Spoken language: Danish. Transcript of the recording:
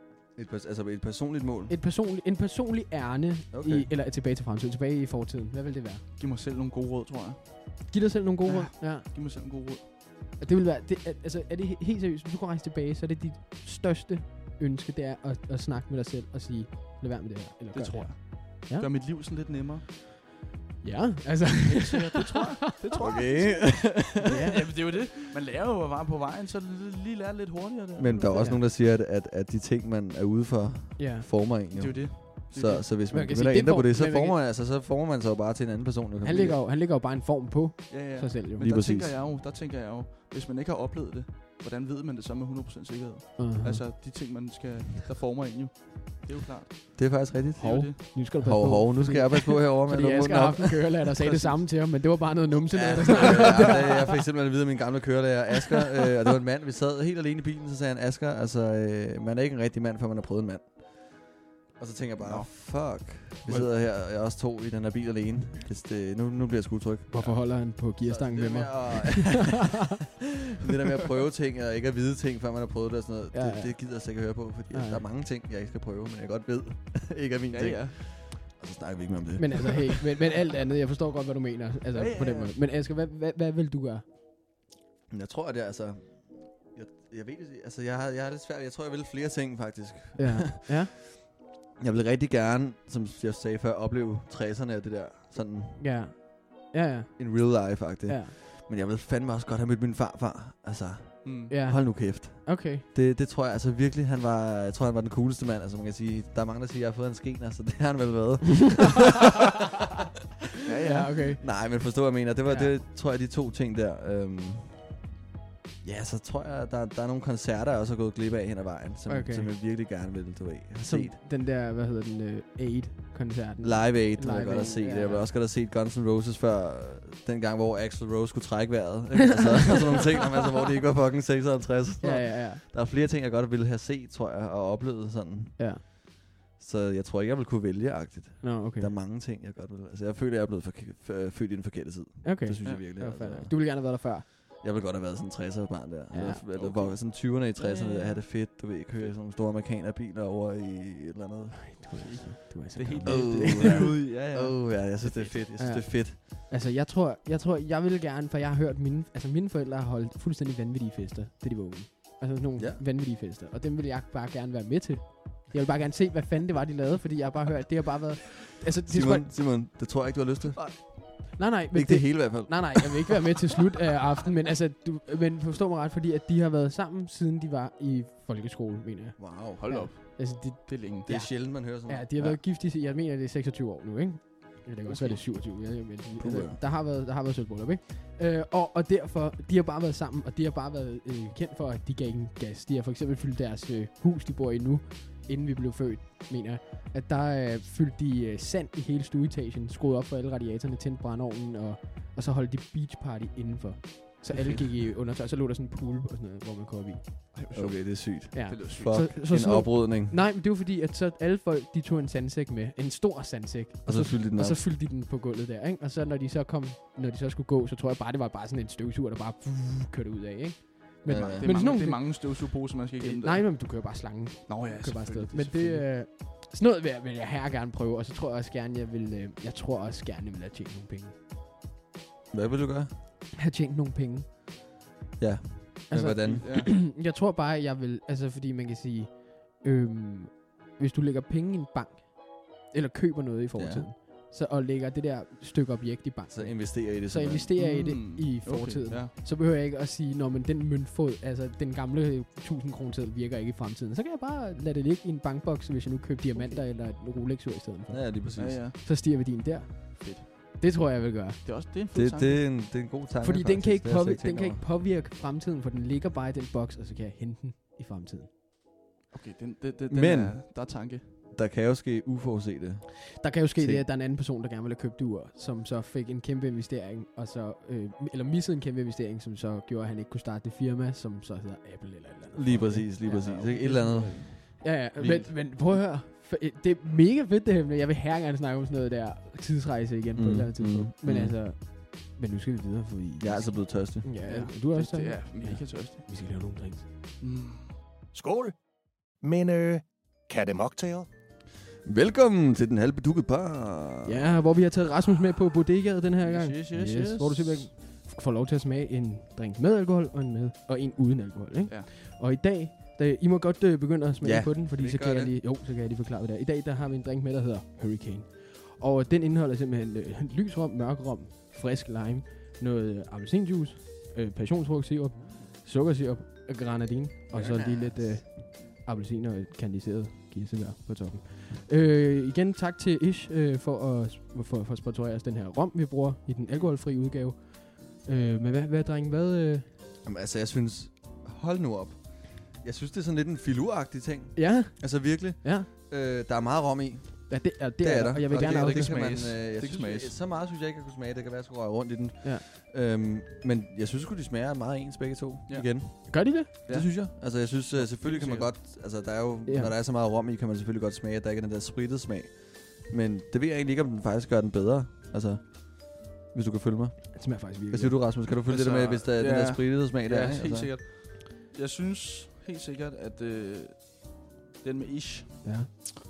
Et, pers- altså et personligt mål. Et personligt, en personlig ærne, okay. Okay. i, eller tilbage til fremtiden, tilbage i fortiden. Hvad vil det være? Giv mig selv nogle gode råd, tror jeg. Giv dig selv nogle gode Ja. råd. Ja. Giv mig selv nogle gode råd. Og Det vil være, det, er- altså er det he- helt seriøst, hvis du kan rejse tilbage, så er det dit største ønske, det er at, at snakke med dig selv og sige, lad være med det her. Eller Det gør tror jeg. Ja. Gør mit liv sådan lidt nemmere. Ja, altså. det tror jeg. Det tror jeg. Okay. Ja, jamen, det er jo det. Man lærer jo at være på vejen, så det lige lærer lidt hurtigere. Der. Men der er også Ja. nogen, der siger, at, at, at de ting, man er ude for, ja. former en Det er jo. jo det. det er Så, det. så hvis Man man, kan begynder sige, at det ændre på form- det, så men man former, man, altså, så former man sig jo bare til en anden person. jo, kan man Han lægger, jo, han lægger jo bare en form på Ja, ja. ja. sig selv, jo. Men Lige der præcis. tænker jeg jo, der tænker jeg jo, hvis man ikke har oplevet det, hvordan ved man det så med 100% sikkerhed? Uh-huh. Altså, de ting, man skal, der former en jo. Det er jo klart. Det sige. Det er faktisk rigtigt. er jo Hov. det. Nu skal du passe Hov, på. hov, nu skal fordi- jeg passe på herovre med at Fordi lukke jeg skal munden have op. haft en kørelærer, der sagde det Præcis. samme til ham, men det var bare noget numse. Ja, Ja. det var- ja, jeg fik simpelthen at vide af min gamle kørelærer, Asger, øh, og det var en mand, vi sad helt alene i bilen, så sagde han, Asger, altså, øh, man er ikke en rigtig mand, før man har prøvet en mand. Og så tænker jeg bare, Nå. fuck, vi sidder her, og jeg er også to i den her bil alene. Det, det, nu, nu bliver jeg sgu utryg. Hvorfor holder han på gearstangen med Altså, det der mig? Med at, det der med at prøve ting, og ikke at vide ting, før man har prøvet det og sådan noget, Ja, ja, ja. ja. Det, det gider jeg slet ikke høre på, fordi Nej. ja, ja. der er mange ting, jeg ikke skal prøve, men jeg godt ved, ikke er min Ja, ting. ja. Og så snakker vi ikke mere om det. Men altså, hey, men, men alt andet, jeg forstår godt, hvad du mener. Altså, Ja, ja, på den ja. måde. Men Asger, hvad, hvad, hvad vil du gøre? Men jeg tror, at jeg altså... Jeg, jeg ved det, altså jeg har, jeg har lidt svært. Jeg tror, jeg vil flere ting, faktisk. Ja. ja. Jeg vil rigtig gerne, som jeg sagde før, opleve 60'erne og det der, sådan Ja. Ja, ja. in real life faktisk. Ja. Ja. Men jeg vil fandme også godt have mødt min farfar. Altså, Mm. ja. ja. hold nu kæft. Okay. Det, det tror jeg altså virkelig, han var, jeg tror, han var den cooleste mand. Altså man kan altså, sige, der er mange, der siger, at jeg har fået en skener, så det har han vel været. ja, ja. okay. Nej, men forstå, hvad jeg mener. Det var, Ja. ja. det tror jeg, de to ting der. Øhm, ja, så tror jeg, der, der er nogle koncerter, jeg også har gået glip af hen ad vejen, som, Okay. okay. som jeg virkelig gerne vil, du ved, have Som set. den der, hvad hedder den, øh, Aid-koncerten. Live Aid, vil Live jeg godt have Aid, set. ja. Ja. Jeg vil også godt have set Guns N' Roses før, øh, den gang, hvor Axl Rose skulle trække vejret. Ikke? Altså, og sådan nogle ting, altså, hvor det ikke var fucking 56. Ja, ja, ja. Der er flere ting, jeg godt ville have set, tror jeg, og oplevet sådan. ja. Så jeg tror ikke, jeg vil kunne vælge-agtigt. Nå, okay. Okay. Der er mange ting, jeg godt vil. Altså, jeg føler, jeg er blevet forke- f- øh, født i den forkerte tid. Okay. Det synes jeg Ja, virkelig. Det var altså. fandme- Du ville gerne have været der før. Jeg vil godt have været sådan en 60'er barn der. Ja, Ja, eller eller okay. okay. sådan 20'erne i 60'erne, Ja, ja, ja, ja. ja. have det fedt, du ved, køre i sådan nogle store amerikanerbiler over i et eller andet. Du er så Det er helt gammel. Øh, det, det, det, er ude i. Ja, ja. Øh. Åh oh, ja, jeg synes, det er fedt. Jeg synes, Ja. ja. det er fedt. Altså, jeg tror, jeg tror, jeg ville gerne, for jeg har hørt mine, altså mine forældre har holdt fuldstændig vanvittige fester, da de var unge. Altså sådan nogle ja. Ja. vanvittige fester, og dem ville jeg bare gerne være med til. Jeg ville bare gerne se, hvad fanden det var, de lavede, fordi jeg har bare hørt, det har bare været... Altså, det tror jeg, Simon, Simon, det tror jeg ikke, du har lyst til. nej, nej, men Ikke det, det hele i hvert fald. Nej, nej, jeg vil ikke være med til slut af aftenen, men altså, du, men forstå mig ret, fordi at de har været sammen, siden de var i folkeskole, mener jeg. Wow, Hold Ja. op. Altså, de, Det er længe. det er Ja. sjældent, man hører sådan Ja, de har været ja. gift i, jeg mener, det er 26 år nu, ikke? Det kan også Okay. være, det er 27. Jeg, jeg, Puh, altså, ja. der har været, der har været sølvbrøllup, ikke? Øh, og, og derfor, de har bare været sammen, og de har bare været øh, kendt for, at de gav en gas. De har for eksempel fyldt deres øh, hus, de bor i nu, inden vi blev født, mener jeg. At der øh, fyldte de øh, sand i hele stueetagen, skruede op for alle radiatorerne, tændte brandovnen, og, og så holdt de beach party indenfor. Så alle gik i undertøj, så lå der sådan en pool og sådan noget, hvor man kunne op i. Okay, det er sygt. Ja. øh, Det lyder sygt. Fuck, Så- så så, sådan så en nogle- oprydning. Nej, men det var fordi, at så alle folk, de tog en sandsæk med. En stor sandsæk. Og så fyldte de den Og op. så fyldte de den på gulvet der, ikke? Og så når de så kom, når de så skulle gå, så tror jeg bare, det var bare sådan en støvsuger, der bare vuh, kørte ud af, ikke? Men, Ja, ja, ja. ja. Det men er, mange, sådan nogle, Øh, det er mange støvsugposer, man skal igennem. Nej, men du kører bare slangen. der. Nå ja, Du kører bare afsted. selvfølgelig, Men det, selvfølgelig. øh, sådan noget vil jeg, vil jeg her gerne prøve, og så tror jeg også gerne, jeg vil, øh, jeg tror også gerne, jeg vil have tjent nogle penge. Hvad vil du gøre? Have tjent nogle penge. Altså- Ja. Men hvordan? øh, Ja. jeg tror bare, jeg vil... Altså, fordi man kan sige... Øhm, hvis du lægger penge i en bank, eller køber noget i fortiden, ja. så, og lægger det der stykke objekt i banken, Så investerer I det. så simpelthen. investerer jeg i det Mm, i fortiden. Okay, ja. Så behøver jeg ikke at sige, når men den møntfod, altså den gamle 1000 kroner seddel virker ikke i fremtiden. Så kan jeg bare lade det ligge i en bankboks, hvis jeg nu køber diamanter okay. eller et Rolex i stedet for. Ja. Ja, lige Ja, præcis. ja. Så stiger værdien der. Fedt. Det tror jeg, jeg vil gøre. Det er også det er en fed Det, tanke. det, er en, det er en god tanke. Fordi den faktisk. kan, ikke Det har jeg slet påvirke, tænkt den kan over. ikke påvirke fremtiden, for den ligger bare i den boks, og så kan jeg hente den i fremtiden. Okay, den, den, den, den Men- er, der er tanke. Der kan jo ske uforudsete. Der kan jo ske Se. det, at der er en anden person, der gerne ville have købt det ur, som så fik en kæmpe investering, og så, øh, eller missede en kæmpe investering, som så gjorde, at han ikke kunne starte det firma, som så hedder Apple eller et eller andet. Lige præcis, lige Ja, præcis. Ikke? Et eller andet. Ja, ja, men, Vildt. men prøv at høre. For, øh, Det er mega fedt det her, men jeg vil her gerne snakke om sådan noget der tidsrejse igen mm, på et Mm, eller andet tidspunkt. Mm, mm, men mm. altså, men nu skal vi videre, for vi... Jeg er altså blevet tørstig. Ja, ja. du er også det, sådan. det er mega tørstig. Vi skal lave nogle drinks. Mm. Skål! Men øh, kan det mocktail? Velkommen til den halvbedukkede par. Ja, hvor vi har taget Rasmus med på bodegaet den her Yes, gang. yes, yes, yes. Hvor du simpelthen f- får lov til at smage en drink med alkohol og en med og en uden alkohol, ikke? Ja. Og i dag, da, I må godt øh, begynde at smage Ja, på den, fordi vi så gør kan, jeg det. lige, jo, så kan jeg lige forklare det der. I dag, der har vi en drink med, der hedder Hurricane. Og den indeholder simpelthen øh, lys rom, mørk rom, frisk lime, noget øh, appelsinjuice, øh, passionsfrugtsirup, sukkersirup, øh, granadine, og så lige lidt øh, appelsin og et kandiseret kirsebær på toppen. Øh, igen tak til Ish øh, for, at, for, for at sponsorere os den her rom, vi bruger i den alkoholfri udgave. Øh, men hvad, hvad drenge, hvad... Øh, Jamen, altså, jeg synes... Hold nu op. Jeg synes, det er sådan lidt en filuragtig ting. ja, Altså, virkelig. ja. Øh, og der er meget rom i. Det, Ja, det er, det, det er der, og jeg vil gerne det, af det, det. kan man, øh, smages. jeg Det kan synes, smages. Så meget synes jeg ikke, jeg kunne smage. Det kan være, at jeg skulle røre rundt i den. Ja. Øhm, men jeg synes sgu, de smager meget ens begge to Ja. ja. igen. Gør de det? Ja. Det synes jeg. Altså, jeg synes øh, selvfølgelig kan man Helt godt... Altså, der er jo, Ja. ja. når der er så meget rom i, kan man selvfølgelig godt smage, at der ikke er den der sprittede smag. Men det ved jeg egentlig ikke, om den faktisk gør den bedre. Altså, hvis du kan følge mig. Det smager faktisk Hvad virkelig siger du, Rasmus? Kan du følge altså, Altså, det der med, hvis der er ja. den ja. der sprittede smag der? altså? Ja, ikke? altså. helt sikkert. Jeg synes helt sikkert, at øh, den med ish, godt. Ja.